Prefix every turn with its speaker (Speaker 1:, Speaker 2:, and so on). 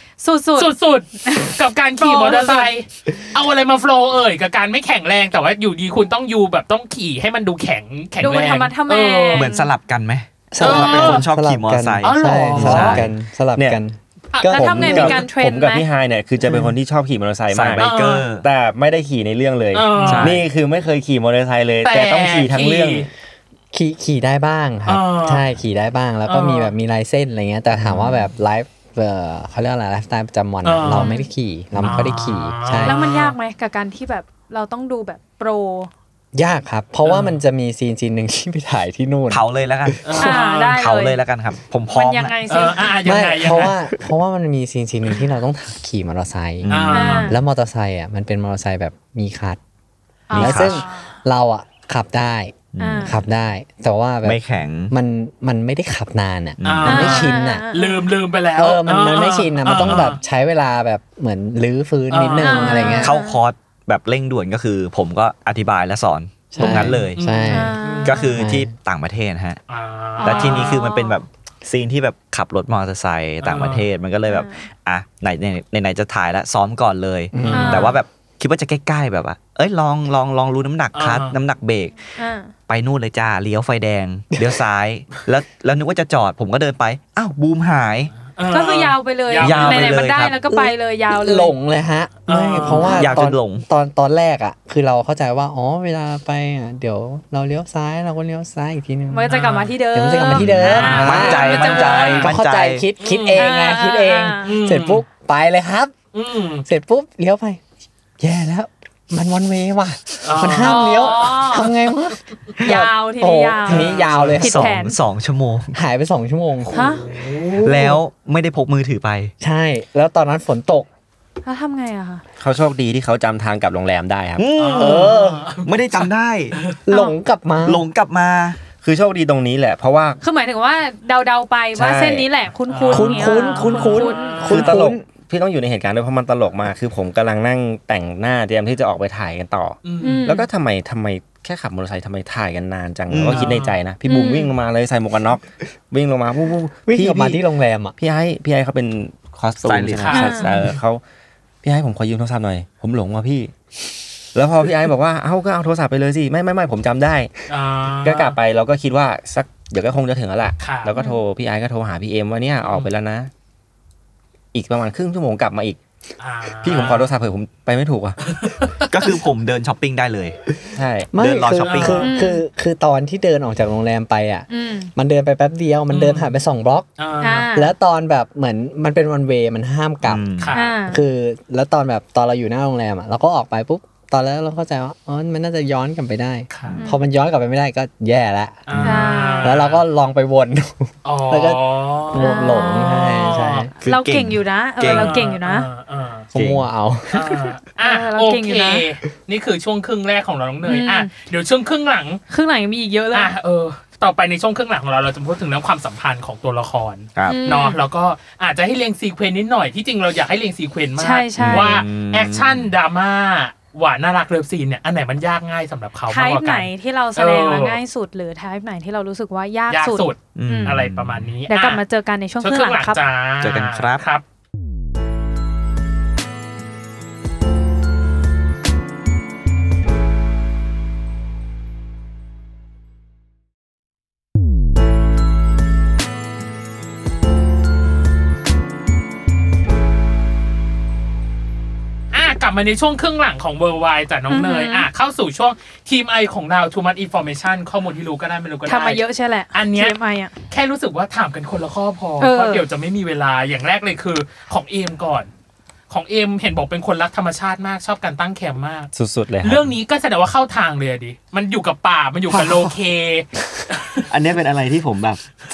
Speaker 1: สุดๆ
Speaker 2: สุดๆ กับการขี่มอเตอร์ไซค์เอาอะไรมาโฟลว์เอ่ยกับการไม่แข็งแรงแต่ว่าอยู่ดีคุณต้องอยู่แบบต้องขี่ให้มันดูแข็งแข็ง
Speaker 1: ดู
Speaker 2: แรง
Speaker 1: ธรรมะธรรแมง
Speaker 2: เออ
Speaker 3: เหมือนสลับกันไหม
Speaker 2: เออ
Speaker 3: เป็นคนชอบขี่มอเตอร์ไซค์
Speaker 2: อ๋อเหรอ
Speaker 4: ใช่สลับกันสลับกัน
Speaker 1: แล้วทำไงมีการเทร
Speaker 5: ผ
Speaker 1: น
Speaker 5: ม
Speaker 1: ไห
Speaker 5: กับ
Speaker 1: ม
Speaker 5: พี่ไฮายเนี่ยคือจะเป็นคนที่ชอบขี่มอเตอร์ไซค์
Speaker 3: สาม
Speaker 5: า
Speaker 3: ไบ
Speaker 5: ย ก
Speaker 3: เกอร์
Speaker 5: แต่ไม่ได้ขี่ในเรื่องเลย
Speaker 2: เออ
Speaker 5: นี่คือไม่เคยขี่มอเตอร์ไซค์เลย แต่ต้องขี่ทั้งเรื่อง
Speaker 2: ขี่
Speaker 4: ขี่ขี่ได้บ้างครับ
Speaker 2: อ่า
Speaker 4: ใช่ขี่ได้บ้างแล้วก็
Speaker 2: อ่ามี
Speaker 4: มีแบบมีลายเส้นอะไรเงี้ยแต่ถามว่าแบบไลฟ์เอ่อเขาเรียกอะไรไลฟ์สไตล์ประจำวันอะ
Speaker 2: อ่า
Speaker 4: เราไม่ได้ขี่เราไม่ค่อยได้ขี่
Speaker 2: อ่า
Speaker 4: ใช่
Speaker 1: แล้วมันยากไหมกับการที่แบบเราต้องดูแบบโปร
Speaker 4: ยากครับ เพราะว่ามันจะมีซีนซีนหนึ่ง ที่ไปถ่ายที่นู่น
Speaker 3: เผาเลยแล้วกัน
Speaker 2: เออ
Speaker 1: อ่าได้
Speaker 3: เผาเลยแล้วกันครับ ผมพร้
Speaker 1: มั
Speaker 3: อนม
Speaker 1: ยังไง
Speaker 3: แล้ว
Speaker 1: สิ
Speaker 2: เอออ่ะยัง
Speaker 4: ไม่
Speaker 2: ไงยังไง
Speaker 4: เพราะว่าเพราะว่ามันมีซีนซีนหนึ่งที่เราต้องขี่มอเตอร์ไซค์
Speaker 2: อ่า
Speaker 1: อ่า
Speaker 4: แล้วมอเตอร์ไซค์อ่ะมันเป็นมอเตอร์ไซค์แบบมีคัด
Speaker 1: อ่า
Speaker 4: แล้วซึ่งเราอ่ะขับได้
Speaker 1: อ่า
Speaker 4: ขับได้ แต่ว่าแบบ
Speaker 3: ไม่แข็ง
Speaker 4: มันมันไม่ได้ขับนานอ่ะ
Speaker 2: อ่ามั
Speaker 4: มันไม่ชินอ่ะ
Speaker 2: ลืมลืมไปแล้ว
Speaker 4: เออ มันมันไม่ชินนะ มันต้องแบบ
Speaker 2: า
Speaker 4: ใช้เวลาแบบเหมือนรื้อฟื้นนิดนึง
Speaker 1: อ่า
Speaker 4: อะไรเงี้ย
Speaker 3: เข้าคอร์สแบบเร่งด่วนก็คือ ผมก็อธิบายและสอน
Speaker 4: ใช่
Speaker 3: ตรงนั้นเลย
Speaker 4: ใช่
Speaker 1: อ่า
Speaker 3: ก็คือที่ต่างประเทศนะฮะ
Speaker 2: อ่า
Speaker 3: แล้วทีนี้คือมันเป็นแบบซีนที่แบบขับรถมอเตอร์ไซค์ต่างประเทศมันก็เลยแบบอ่ะไหนไหนไหนไหนจะถ่ายแล้วซ้อมก่อนเลย
Speaker 4: อืม
Speaker 3: แต่ว่าแบบคิดว่าจะใกล้ๆแบบอ่ะเอ้ยลองลองลองรู้น้ำหนักคัด
Speaker 2: อ่า
Speaker 3: น้ำหนักเบรก
Speaker 1: อ่า
Speaker 3: ไปนู่นเลยจ้าเลี้ยวไฟแดงเลี้ยวซ้าย แล้วแล้วนึกว่าจะจอดผมก็เดินไปอ้าวบูมหาย
Speaker 2: เ
Speaker 1: ก็คือยาวไปเลย
Speaker 3: ยาวไป
Speaker 1: ไห
Speaker 3: เลย
Speaker 1: นๆมันได้
Speaker 3: ครับ
Speaker 1: แล้วก็ไปเลยยาวเลย
Speaker 4: หลงเลยฮะ
Speaker 2: อ่า
Speaker 4: ไม่ เพราะว่า
Speaker 3: อยาก
Speaker 4: ตอ
Speaker 3: จะ
Speaker 4: น
Speaker 3: หลง
Speaker 4: ตอนตอนแรกอ่ะ คือเราเข้าใจว่า อ๋อ เวลาไปอ่ะเดี๋ยวเราเลี้ยวซ้ายเราก็เลี้ยวซ้ายอีกทีนึง
Speaker 1: มันก็จะกลับมาที่เดิม
Speaker 4: เดี๋ยวมันจะกลับมาที่เดิม
Speaker 2: อ่า
Speaker 3: มั่นใจ
Speaker 4: อ่า
Speaker 3: มั่นใจ
Speaker 4: ก็
Speaker 3: มั่น
Speaker 4: เข้า
Speaker 3: ใจ
Speaker 4: ใจคิดคิดเองไง
Speaker 1: อ่า
Speaker 4: คิดเอง
Speaker 1: อ่า
Speaker 2: อืม
Speaker 4: เสร็จปุ๊บไปเลยครับ
Speaker 2: อืม
Speaker 4: เสร็จปุ๊บเลี้ยวไป แย่แล้ว มันวันเวว่ะ
Speaker 2: อ๋อ
Speaker 4: มันห้ามเลี้ยว
Speaker 1: อ๋อ
Speaker 4: ทำไงวะ
Speaker 1: ยาวที
Speaker 4: โอ้
Speaker 1: นี้ยาว
Speaker 4: ทีนี้ยาวเลย
Speaker 1: ผิด
Speaker 3: สอ
Speaker 1: แผ
Speaker 3: ง
Speaker 1: น
Speaker 3: สองชั่วโมง
Speaker 4: หายไปสองชั่วโมง
Speaker 1: ฮะ
Speaker 3: แล้วไม่ได้พกมือถือไป
Speaker 4: ใช่ แล้วตอนนั้นฝนตก
Speaker 1: แล้วทำไงอะคะ
Speaker 5: เขาโชคดีที่เขาจำทางกลับโรงแรมได้ครับ
Speaker 3: เออ ไม่ได้จำได้
Speaker 4: หลงกลับมา
Speaker 3: หลงกลับมา
Speaker 5: คือโชคดีตรงนี้แหละ เพราะว่า
Speaker 1: คือหมายถึงว่าเดาๆไปว่า
Speaker 5: ใช่
Speaker 1: เส้นนี้แหละคุ้นๆ
Speaker 4: คุ้น
Speaker 1: อย่างเงี้ย
Speaker 4: คุ้นคุ้นคุ้น
Speaker 5: คื
Speaker 4: คุ้น
Speaker 5: อตลกพี่ต้องอยู่ในเหตุการณ์ด้วยเพราะมันตลกมากคือผมกำลังนั่งแต่งหน้าเตรียมที่จะออกไปถ่ายกันต่ออ
Speaker 1: อืม
Speaker 5: แล้วก็ทำไมทำไมแค่ขับมอเตอร์ไซค์ทำไมถ่ายกันนานจัง
Speaker 3: อืม
Speaker 5: แล้วก็คิดในใจนะ พี่บูม
Speaker 1: อืม
Speaker 5: วิ่งลงมาเลยใส่หมวกกันน็อกวิ่งลงมาปุ๊บปุ๊บ
Speaker 4: วิ่ง
Speaker 5: พี่
Speaker 4: กลับมาที่
Speaker 5: พี่
Speaker 4: โรงแรมอ่ะ
Speaker 5: พี่ไอ้พี่ไอ้เขาเป็นคอสตูมใช่ไหม
Speaker 2: ค่ะ
Speaker 5: ใช่เออเขาพี่ไอ้ผมขอยืมโทรศัพท์หน่อยผมหลงว่ะพี่ แล้วพอพี่ไอ้บอกว่าเอ้าก็เอาโทรศัพท์ไปเลยสิไม่ไม่ไม่ผมจำได้
Speaker 2: อ่า
Speaker 5: ก็กลับไปเราก็คิดว่าสักเดี๋ยวก็คงจะถึงแล้วล่ะ
Speaker 2: ครับ
Speaker 5: เราก็โทรพี่ไอซ์ก็โทรหาพี่เอ็มว่าเนี่ยออกไปแล้วนะ อีกประมาณครึ่งชั่วโมงกลับมาอีก
Speaker 2: า
Speaker 5: พี่ผมขอโทรศัพท์เผื่อผมไปไม่ถูกอ่ะ
Speaker 3: ก็คือผมเดินช้อปปิ้งได้เลย
Speaker 5: ใช่
Speaker 4: ไม่
Speaker 3: เดินรอ
Speaker 4: คือ
Speaker 3: ช้อปปิ้ง
Speaker 4: คือคือคือตอนที่เดินออกจากโรงแรมไปอ่ะ
Speaker 1: อืม
Speaker 4: มันเดินไปแป๊บเดียว มันเดินผ่านไปสองบล็อก
Speaker 2: อ่า
Speaker 1: อ่า
Speaker 4: แล้วตอนแบบเหมือนมันเป็นวันเวมันห้ามกลับ
Speaker 3: อืม
Speaker 2: ค่ะ
Speaker 1: อ่า
Speaker 4: คือแล้วตอนแบบตอนเราอยู่หน้าโรงแรมอ่ะเราก็ออกไปปุ๊บ ตอนแรกเราเข้าใจว่าอ๋อมันน่าจะย้อนกลับไปได้
Speaker 2: ค่ะ
Speaker 4: พอมันย้อนกลับไปไม่ได้ก็แย่ละ
Speaker 2: อ่า
Speaker 4: แล้วเราก็ลองไปวน ดู
Speaker 2: อ๋อ
Speaker 4: แล้วก็ หลงใช่ใช่
Speaker 3: คือ
Speaker 1: เราเก่งอยู่นะเอ
Speaker 3: เก่
Speaker 1: อง เราเก่งอยู่นะ
Speaker 2: อ่า
Speaker 4: เขามั่วเอา
Speaker 2: อ่าอ่า
Speaker 1: เออเรา
Speaker 2: โอ
Speaker 1: เก่งอยู่
Speaker 2: เค
Speaker 1: นะ
Speaker 2: นี่คือช่วงครึ่งแรกของเราน้องเนย
Speaker 1: อืม
Speaker 2: อ่ะเดี๋ยวช่วงครึ่งหลัง
Speaker 1: ครึ่งหลังยังมีอีกเยอะเลย
Speaker 2: อ่ะเออ ต่อไปในช่วงครึ่งหลังของเราเราจะพูดถึงเรื่องความสัมพันธ์ของตัวละคร
Speaker 3: ครับ
Speaker 1: อืม
Speaker 2: เนาะแล้วก็อาจจะให้เรียงซีเควนต์นิดหน่อยที่จริงเราอยากให้เรียงซีเควนต์มา
Speaker 1: ใช่
Speaker 2: ก
Speaker 1: ใช่
Speaker 2: ว่า
Speaker 5: อืม
Speaker 2: แอคชั่นดราม่าหวานน่ารักเลิฟซีนเนี่ยอันไหนมันยากง่ายสำหรับ
Speaker 1: ทาม
Speaker 2: เขาาก
Speaker 1: ย
Speaker 2: กว่า
Speaker 1: ไห
Speaker 2: กัน น
Speaker 1: ที่เราแสดงแล้ว
Speaker 2: เออ
Speaker 1: ง่ายสุด หรือทายไหนที่เรารู้สึกว่ายาก
Speaker 2: ยาก
Speaker 1: สุด
Speaker 2: สุด
Speaker 3: อืม
Speaker 2: อะไรประมาณนี้
Speaker 1: เดี๋ยวกลับมา
Speaker 2: อ่ะ
Speaker 1: เจอกันในช่วง
Speaker 2: ช่ว
Speaker 1: ค
Speaker 2: ง
Speaker 1: รึ่ง
Speaker 2: ครึ่
Speaker 1: หลั
Speaker 2: ง
Speaker 1: ง
Speaker 2: ห
Speaker 1: ค
Speaker 2: ลัง
Speaker 1: รับ
Speaker 2: จ้า
Speaker 3: เจอกันครับ
Speaker 2: ครับ มาในช่วงครึ่งหลังของเวอร์ไวจากน้องเนย
Speaker 1: อือฮึ
Speaker 2: อ่ะเข้าสู่ช่วงทีมไอของเรา too much information ข้อมูลที่รู้ก็ได้ไม่รู้ก็ได้
Speaker 1: ทำมาเยอะใช่แหละ
Speaker 2: อันเนี้ย
Speaker 1: TMI อ่ะ
Speaker 2: แค่รู้สึกว่าถามกันคนละข้อพอ
Speaker 1: เออ
Speaker 2: เพราะเดี๋ยวจะไม่มีเวลาอย่างแรกเลยคือของเอมก่อน ของเอมเห็นบอกเป็นคนรักธรรมชาติมากชอบการตั้งแคมป์มาก
Speaker 5: สุดๆเลยครั
Speaker 2: เรื่อบ งนี้ก็แสดงว่าเข้าทางเลยอะดิ มันอยู่กับป่า มัน อยู่กับโลเค
Speaker 3: อันเนี้ยเป็นอะไรที่ผมแบบ